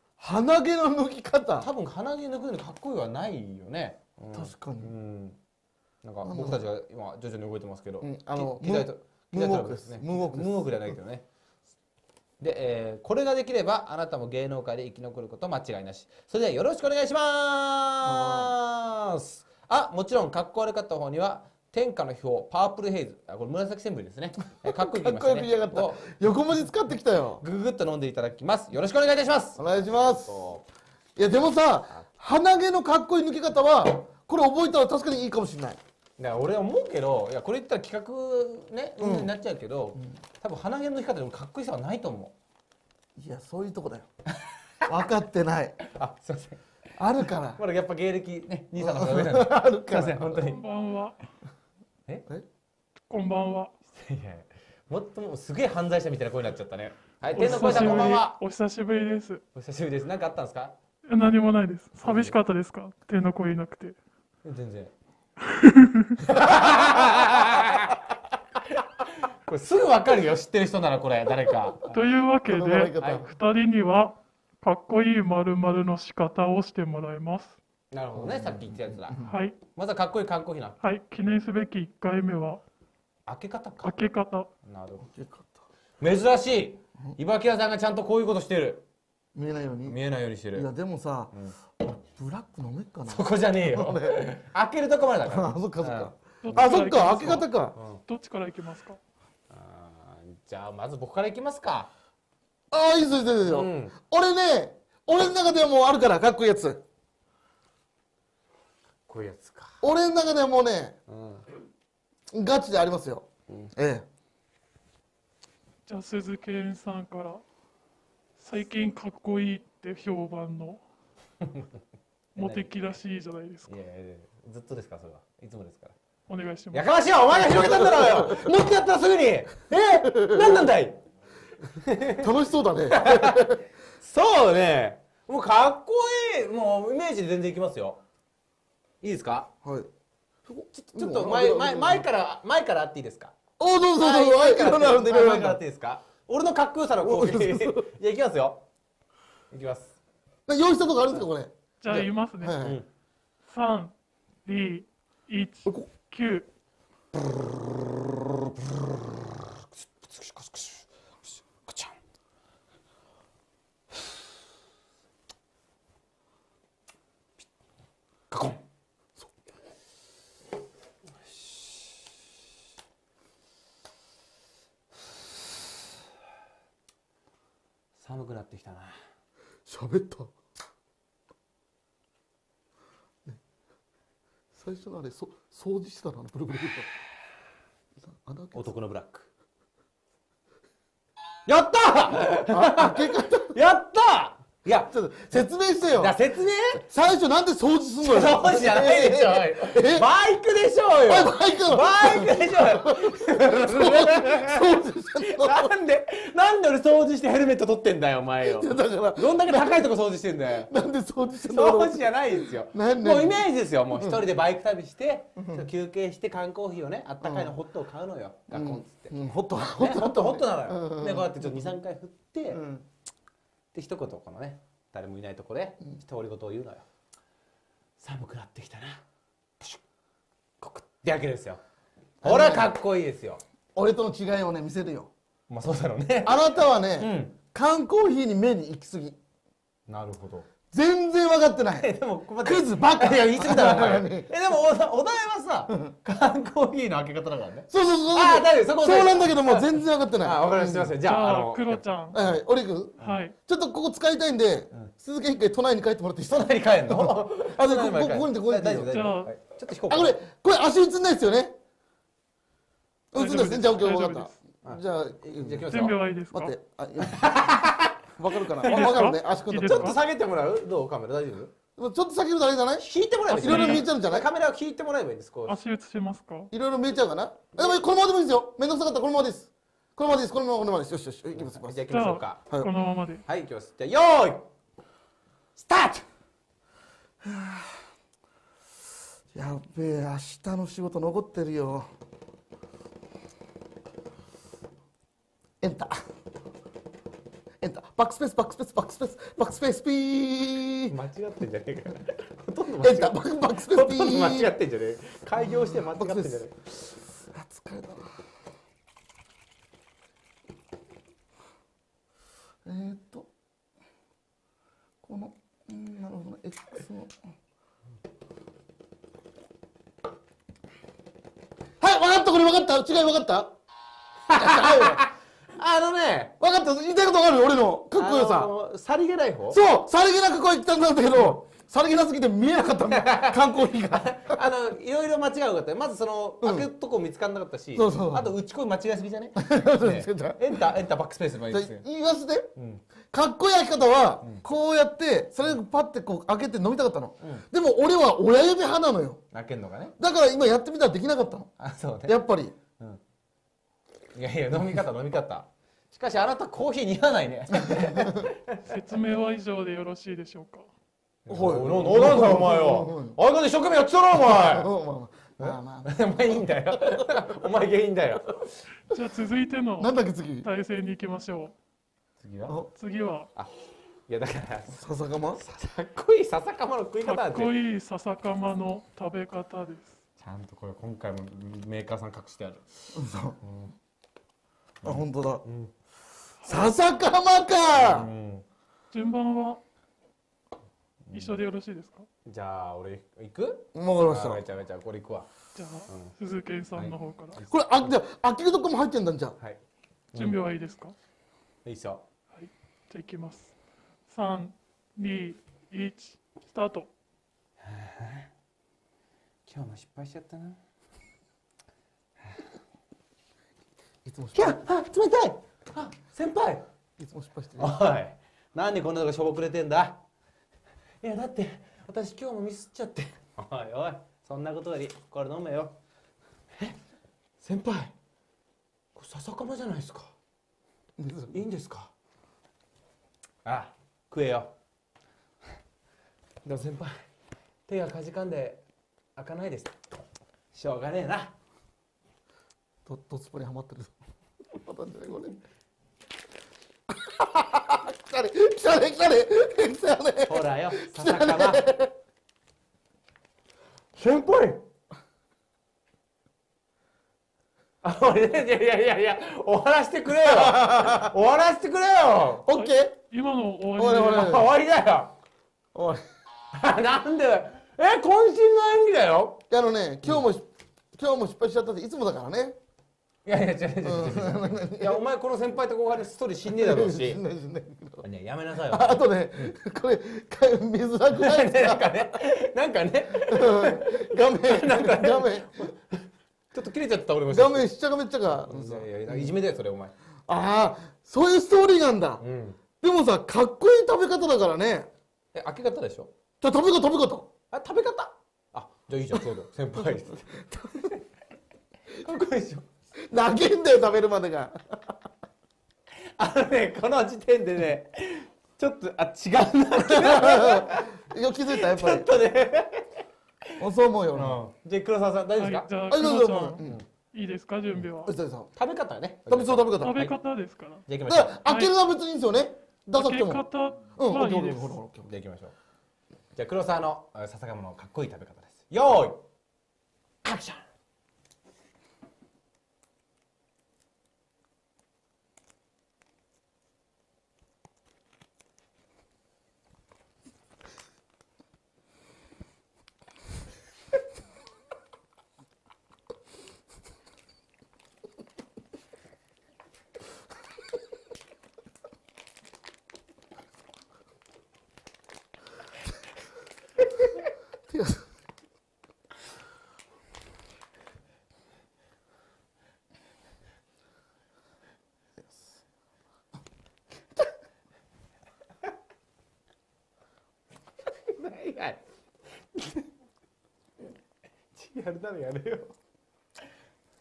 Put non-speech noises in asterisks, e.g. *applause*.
鼻毛の抜き方？多分鼻毛抜くのにかっこいいはないよね、うん。確かに。うん。なんか僕たちは今徐々に動いてますけど、うん。あのき機材とムーウォークですムーウォークムーウォークではないけどねで、えーこれができればあなたも芸能界で生き残ること間違いなし。それではよろしくお願いします。あもちろんかっこ悪かった方には天下の表パープルヘイズ。あこれ紫センブリですね。えーかっこよくかっこ言いましたね。よく言いやがった。を横文字使ってきたよ。ぐぐぐっと飲んでいただきます。よろしくお願いいたします。お願いします。いやでもさ鼻毛のかっこいい抜き方はこれ覚えたら確かにいいかもしれないだから俺は思うけどいやこれ言ったら企画ね、うん、になっちゃうけど、多分鼻毛の抜き方でもかっこいいさはないと思いやそういうとこだよ。*laughs* 分かってない。うあすいません。あるから。まだやっぱ芸歴ね。兄さんの方が上なんで。*laughs* あるすいませからん本当に。いこんばんは。え？え？こんばんは。やいやもっともうすげえ犯罪者みたいな声になっちゃったね。はい天の声さんこんばんは。お久しぶりです。お久しぶりです。何かあったんですか？何もないです。寂しかったですか？天の声いなくて。全然 *laughs* これすぐわかるよ知ってる人ならこれ誰か。というわけで、この笑い方。2人にはかっこいい〇〇の仕方をしてもらいます。なるほどねさっき言ったやつだ。はい。まずはかっこいいかっこいいな。はい。記念すべき1回目は、開け方か。開け方。なるほど。珍しい。茨城屋さんがちゃんとこういうことしてる見えないように。見えないようにしていやるでもさ、俺ブラック飲めっかな。そこじゃねえよ。*laughs* 開けるとこまでだから。あそっかそっか。どっあそっか開け方か。どっちからいきますか？じゃあまず僕からいきますか。あいいですよいいですよいいですよ、うん。俺ね俺の中ではもうあるからかっこいいやつ。こういうやつか。俺の中ではもうねうん。ガチでありますよ、えじゃあ、鈴賢さんから、最近かっこいいって評判の、*laughs* モテキらしいじゃないですか。い。やいやいやずっとですかそれは。いつもですから。お願いします。やかましいわお前が広げたんだろうよ。*laughs* もっとやったらすぐに。え何なんだい？え楽しそうだね。*laughs* そうね。もうかっこいいもうイメージで全然いきますよ。いいですか？はい。ちょっと前前前から前からあっていいですか？おどうぞどうぞ。はいはいいろんなあるんでい。ろんなあ前からあっていいですか？俺のかっこよさのこうじゃあいきますよ。いきます。で用意したとこあるんですかこれ。じゃあ、言いますね。はいはい。うん3、2、1、こ9。寒くなってきたな。喋った、ね、最初のあれそ掃除してたのあのブルブルブル男のブラック。やった！*laughs* やったいや *laughs* ちょっと説明してよ。だ説明？最初なんで掃除すんのよ。そうじゃないでしょ。えバイクでしょうよ。あバイク。バイクでしょうよ。なんでなんで俺掃除してヘルメット取ってんだよお前よ。だからどんだけ高いとこ掃除してんだよ。なんで掃除してんの掃除じゃないですよ。もうイメージですよ。もう一人でバイク旅して、休憩して缶コーヒーをねあったかいのホットを買うのよ、ガコンっつって、ねうん。ほっとホットホットなのよ、うん。でこうやってちょっと23回振って、うんで一言このね誰もいないとこで独り言を言うのよ。寒くなってきたな。プシュッ。コクって開けるんですよ。これはかっこいいですよ。俺との違いをね見せるよ。まあそうだろうね。あなたはうねん。缶コーヒーに目に行き過ぎ。なるほど全然分かってない。えでもクズバカいや言い過ぎだろ *laughs* お前。何 *laughs* えでもおお題はさ缶コーヒーの開け方だからね。そうそうそうあ大丈夫そこそうなんだけども全然分かってない。あわかりましたすいません。じじゃああのクロちゃん。はいはい。俺君。はい。ちょっとここ使いたいんで、鈴木一回都内に帰ってもらっていいですか？隣帰んの？*laughs* あでここここにいてここに。いて大丈夫。ちょっと引こうか。あこれこれ足映んないですよね？映んないですね？じゃあ OK 分かった。じゃあじゃあ行きますよ。準備はいいですか？待って。あいや分かるかな？分か？るね。足組んだいいですか？ちょっと下げてもらう？どう？カメラ？大丈夫？ちょっと先ほどあれじゃない？引いてもらえばいい。いろいろ見えちゃうんじゃない？カメラを引いてもらえばいいんですこう。足映しますか？いろいろ見えちゃうかな？でもこのままでもいいですよ。めんどくさかったらこのままです。このままです。このままこのままです。よしよし。よしいきますいきます。じゃあ行きましょうか。あ、はいこのままで。はい行きます。じゃあよーい！スタート！やっべえ明日の仕事残ってるよ。エンタエンタバックスペースバックスペースバックスペースバックスペースピー。間違ってんじゃねえかよほとんど間違ってエンタバックバックスペースピほとんど間違ーってんじゃねえ開業して間違ってんじゃねえ。あ疲れたなえー、っとこのうんなるほどね X の。はい分かったこれ分かった。違い分かった。違うよ *laughs* あのね分かった。言いたいこと分かる？よ俺のかっこよさ。さりげない方？そう。さりげなくこう言ったんだけどさりげなすぎて見えなかったんだ缶コーヒーが。あのいろいろ間違うかった。よまずそのうん。開くとこ見つからなかったし、そうそうあと打ち込み間違いすぎじゃね？*laughs* ね。エンターエンターバックスペースもいいじゃあで言いますねうん。かっこいい開き方はこうやってそれをパッてこう開けて飲みたかったの、でも俺は親指派なのよ。開けんのがね？だから今やってみたらできなかったの。あそうね。やっぱりいやいや飲み方飲み方。しかしあなたコーヒー似合わないね。説明は以上でよろしいでしょうか？はい。なななんだよお前よ相方一生懸命やってたろお前。うんまあまあ。お前いいんだよ。お前原因だよ。じゃあ続いてのあなんだっけ次？対戦に行きましょ次は？う次は？いやだから笹かまかっこいい笹かまの食いか方なんてっこいい笹かまの食べ方です。ちゃんとこれ今回もメーカーさん隠してある。そうあ本当だ。ん。笹かまか。うん。順番は一緒でよろしいですか？じゃあ俺行く？わかりましあめたちゃめちゃこれ行くわ。じゃあ鈴健さんの方から。これあじゃあ開けるとこも入ってんだんじゃあ。はい。準備はいいですか？いいっすよ。はい。じゃあいきます。3 2 1スタート。今日も失敗しちゃったなつも失敗。あ冷たい。あ先輩。いつも失敗してる。おいなんでこんなとこしょぼくれてんだ。いやだって私今日もミスっちゃって。おいおいそんなことよりこれ飲めよ。え先輩これ笹かまじゃないですか。いいんですか？あ食えよ。でも先輩手がかじかんで開かないです。しょうがねえな。とトツポにはまってるパターンじゃないこれ。*laughs* 来たね来たね来たね。来たね。ほらよ笹かま先輩。あ俺ねいやいやいやいや終わらせてくれよ。*laughs* 終わらせてくれよ。オッケー。今の終わりであ終わりだよ。おい。*laughs* なんでえ渾身の演技だよ。あのね今日もし今日も失敗しちゃったっていつもだからねいやいや違う違う違ういやお前この先輩と後輩のストーリー死んねえだろうし。ねやめなさいよ。ああとねこれか見づらくないですか？*laughs* なんかね。なんかね。画面画面。ちょっと切れちゃった俺も。画面しっちゃかめっちゃかいやいやいじめだよそれお前。ああそういうストーリーなんだ。うん。でもさかっこいい食べ方だからね。え開け方でしょ？じゃあ食べ方食べ方。あ食べ方？あじゃあいいじゃんそうだよ。先輩。*laughs* かっこいいでしょ投げんだよ食べるまでが。あのねこの時点でねちょっとあ違うな *laughs* いや気づいたやっぱり。とね。あそう思うよな。じゃあ黒沢さん大丈夫ですか、はいじゃああどうぞうぞ。うんん。いいですか準備は？藤谷さん食べ方ね。食べそう食べ方。食べ方ですから。じゃあ行きましょう。開けるのは別にいいんですよね。ダサくても。開け方。いいです。じゃあ行きましょう。じゃあ黒沢のあ笹鴨のかっこいい食べ方です。よーい。アクション手がはいはい違うならやれよ。